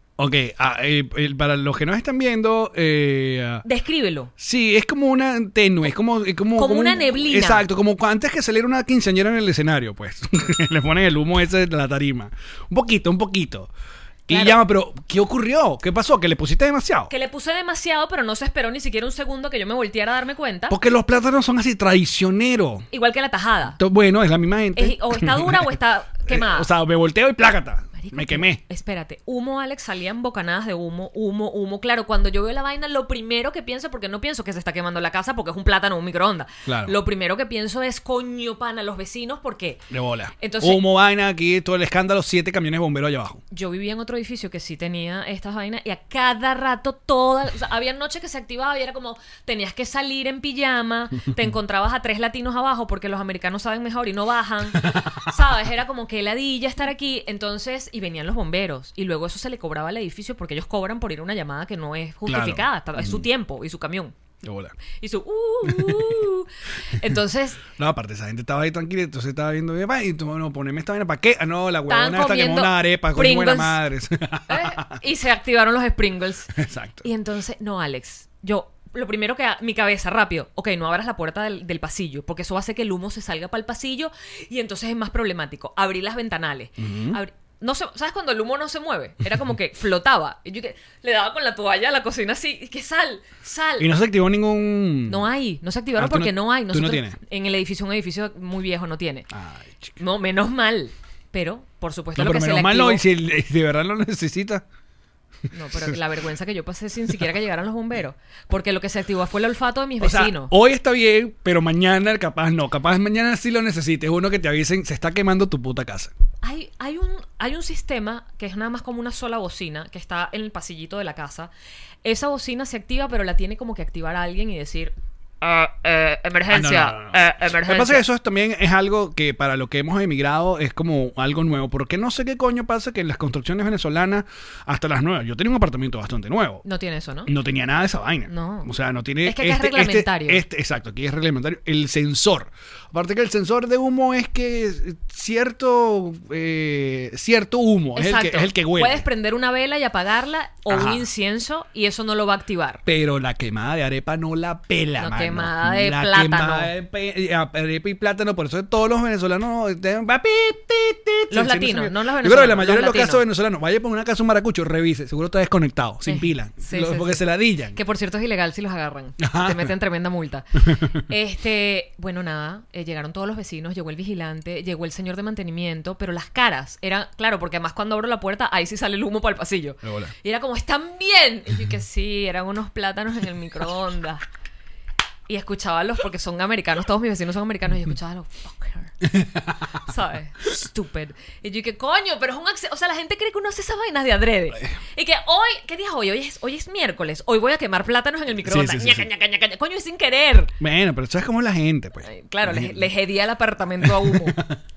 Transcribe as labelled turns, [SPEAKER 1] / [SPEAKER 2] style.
[SPEAKER 1] Ok, ah, eh, eh, para los que nos están viendo, eh, ah,
[SPEAKER 2] descríbelo.
[SPEAKER 1] sí, es como una tenue, es como, es como,
[SPEAKER 2] Como una
[SPEAKER 1] un-
[SPEAKER 2] neblina.
[SPEAKER 1] Exacto, como cu- antes que saliera una quinceañera en el escenario, pues. Le ponen el humo ese de la tarima. Un poquito, un poquito.
[SPEAKER 2] Claro.
[SPEAKER 1] Y llama, pero ¿qué ocurrió? ¿Qué pasó? ¿Que le pusiste demasiado?
[SPEAKER 2] Que le puse demasiado, pero no se esperó ni siquiera un segundo que yo me volteara a darme cuenta.
[SPEAKER 1] Porque los plátanos son así traicioneros.
[SPEAKER 2] Igual que la tajada.
[SPEAKER 1] To- Bueno, es la misma gente.
[SPEAKER 2] Es- o está dura o está
[SPEAKER 1] Eh,
[SPEAKER 2] quemada.
[SPEAKER 1] o sea, me volteo y plácata.
[SPEAKER 2] marico,
[SPEAKER 1] Me
[SPEAKER 2] que-
[SPEAKER 1] quemé.
[SPEAKER 2] Espérate, humo, Alex, salían bocanadas de humo, humo, humo. Claro, cuando yo veo la vaina, lo primero que pienso, porque no pienso que se está quemando la casa porque es un plátano, un microondas.
[SPEAKER 1] Claro.
[SPEAKER 2] Lo primero que pienso es, coño, pana, los vecinos, porque
[SPEAKER 1] De bola.
[SPEAKER 2] Entonces-
[SPEAKER 1] Humo, vaina, aquí todo el escándalo, siete camiones bomberos allá abajo.
[SPEAKER 2] yo vivía en otro edificio que sí tenía estas vainas y a cada rato todas, o sea, había noches que se activaba y era como tenías que salir en pijama, te encontrabas a tres latinos abajo porque los americanos saben mejor y no bajan, sabes, era como que ladilla estar aquí, entonces y venían los bomberos y luego eso se le cobraba al edificio porque ellos cobran por ir a una llamada que no es justificada, está- es su tiempo y su camión
[SPEAKER 1] De bola.
[SPEAKER 2] y su uh, uh, uh. entonces
[SPEAKER 1] No, aparte, esa gente estaba ahí tranquila, entonces estaba viendo, "Epa, y tú, no, poneme esta vaina, ¿para qué? Ah, no, la huevona esta quemó
[SPEAKER 2] comiendo
[SPEAKER 1] una arepa, coño, buena
[SPEAKER 2] Pringles.
[SPEAKER 1] madre.
[SPEAKER 2] eh, y se activaron los Springles.
[SPEAKER 1] Exacto.
[SPEAKER 2] Y entonces, no, Alex, yo, lo primero que, ha- mi cabeza, rápido, ok, no abras la puerta del, del pasillo, porque eso hace que el humo se salga para el pasillo y entonces es más problemático. Abrí las ventanales. Abrí- no sé, ¿sabes cuando el humo no se mueve? Era como que flotaba. Y yo que, le daba con la toalla a la cocina así, y que sal, sal.
[SPEAKER 1] Y no se activó ningún.
[SPEAKER 2] No hay, no se activaron
[SPEAKER 1] Ah, tú no-
[SPEAKER 2] porque no, hay.
[SPEAKER 1] tú no
[SPEAKER 2] Nosotros,
[SPEAKER 1] tienes.
[SPEAKER 2] En el edificio, un edificio muy viejo no tiene.
[SPEAKER 1] Ay, chica.
[SPEAKER 2] No, menos mal. Pero, por supuesto,
[SPEAKER 1] No,
[SPEAKER 2] lo
[SPEAKER 1] pero
[SPEAKER 2] que se le
[SPEAKER 1] menos mal no,
[SPEAKER 2] activó-
[SPEAKER 1] y si el- de verdad lo necesita.
[SPEAKER 2] No, pero la vergüenza que yo pasé sin siquiera que llegaran los bomberos. Porque lo que se activó fue el olfato de mis
[SPEAKER 1] O sea,
[SPEAKER 2] vecinos.
[SPEAKER 1] hoy está bien, pero mañana capaz no. Capaz mañana sí lo necesites. Uno que te avisen, se está quemando tu puta casa.
[SPEAKER 2] hay, hay, un, hay un sistema que es nada más como una sola bocina que está en el pasillito de la casa. Esa bocina se activa, pero la tiene como que activar alguien y decir. "Ah, eh, emergencia,
[SPEAKER 1] Ah, no, no, no, no.
[SPEAKER 2] eh,
[SPEAKER 1] Lo que pasa es
[SPEAKER 2] emergencia.
[SPEAKER 1] que eso es- también es algo que para lo que hemos emigrado es como algo nuevo. Porque no sé qué coño pasa que en las construcciones venezolanas, hasta las nuevas, yo tenía un apartamento bastante nuevo.
[SPEAKER 2] No tiene eso, ¿no?
[SPEAKER 1] No tenía nada de esa vaina.
[SPEAKER 2] No.
[SPEAKER 1] O sea, no tiene.
[SPEAKER 2] Es que acá es reglamentario.
[SPEAKER 1] este- exacto, aquí es reglamentario. El sensor. Aparte que el sensor de humo es que cierto eh, cierto humo es el, que, es el que huele.
[SPEAKER 2] Puedes prender una vela y apagarla o
[SPEAKER 1] Ajá.
[SPEAKER 2] un incienso y eso no lo va a activar.
[SPEAKER 1] Pero la quemada de arepa no la pela,
[SPEAKER 2] La
[SPEAKER 1] mano.
[SPEAKER 2] quemada de
[SPEAKER 1] La
[SPEAKER 2] plátano.
[SPEAKER 1] quemada de pe- eh, arepa y plátano. Por eso todos los venezolanos... te- va, pi, pi, ti, ti,
[SPEAKER 2] Los
[SPEAKER 1] sí,
[SPEAKER 2] latinos,
[SPEAKER 1] sé.
[SPEAKER 2] no los
[SPEAKER 1] Yo creo que la
[SPEAKER 2] venezolanos,
[SPEAKER 1] mayoría
[SPEAKER 2] los
[SPEAKER 1] de los casos
[SPEAKER 2] latinos.
[SPEAKER 1] venezolanos. Vaya por una casa un maracucho, revise. Seguro está desconectado, sin
[SPEAKER 2] Sí,
[SPEAKER 1] pila.
[SPEAKER 2] sí,
[SPEAKER 1] Lo-
[SPEAKER 2] sí,
[SPEAKER 1] porque
[SPEAKER 2] sí.
[SPEAKER 1] se la dillan.
[SPEAKER 2] Que por cierto es ilegal si los agarran.
[SPEAKER 1] Ajá.
[SPEAKER 2] Te meten tremenda multa. Este, bueno, nada, eh, llegaron todos los vecinos, llegó el vigilante, llegó el señor de mantenimiento, pero las caras eran, claro, porque además cuando abro la puerta, ahí sí sale el humo para el pasillo.
[SPEAKER 1] De bola.
[SPEAKER 2] Y era como, ¿están bien? Y yo que sí, eran unos plátanos en el microondas. Y escuchaba los, porque son americanos, todos mis vecinos son americanos, y yo escuchaba los fucker. ¿Sabes? Stupid. Y yo que coño, pero es un acce- O sea, la gente cree que uno hace esas vainas de adrede. Y que hoy, ¿qué día es hoy? Hoy es, hoy es miércoles. Hoy voy a quemar plátanos en el microondas.
[SPEAKER 1] sí, sí,
[SPEAKER 2] Ñaca,
[SPEAKER 1] sí.
[SPEAKER 2] ñaca, ñaca, ñaca. Coño, es sin querer.
[SPEAKER 1] Bueno, pero sabes cómo es la gente, pues.
[SPEAKER 2] Ay, Claro, les, les hedía el apartamento a humo.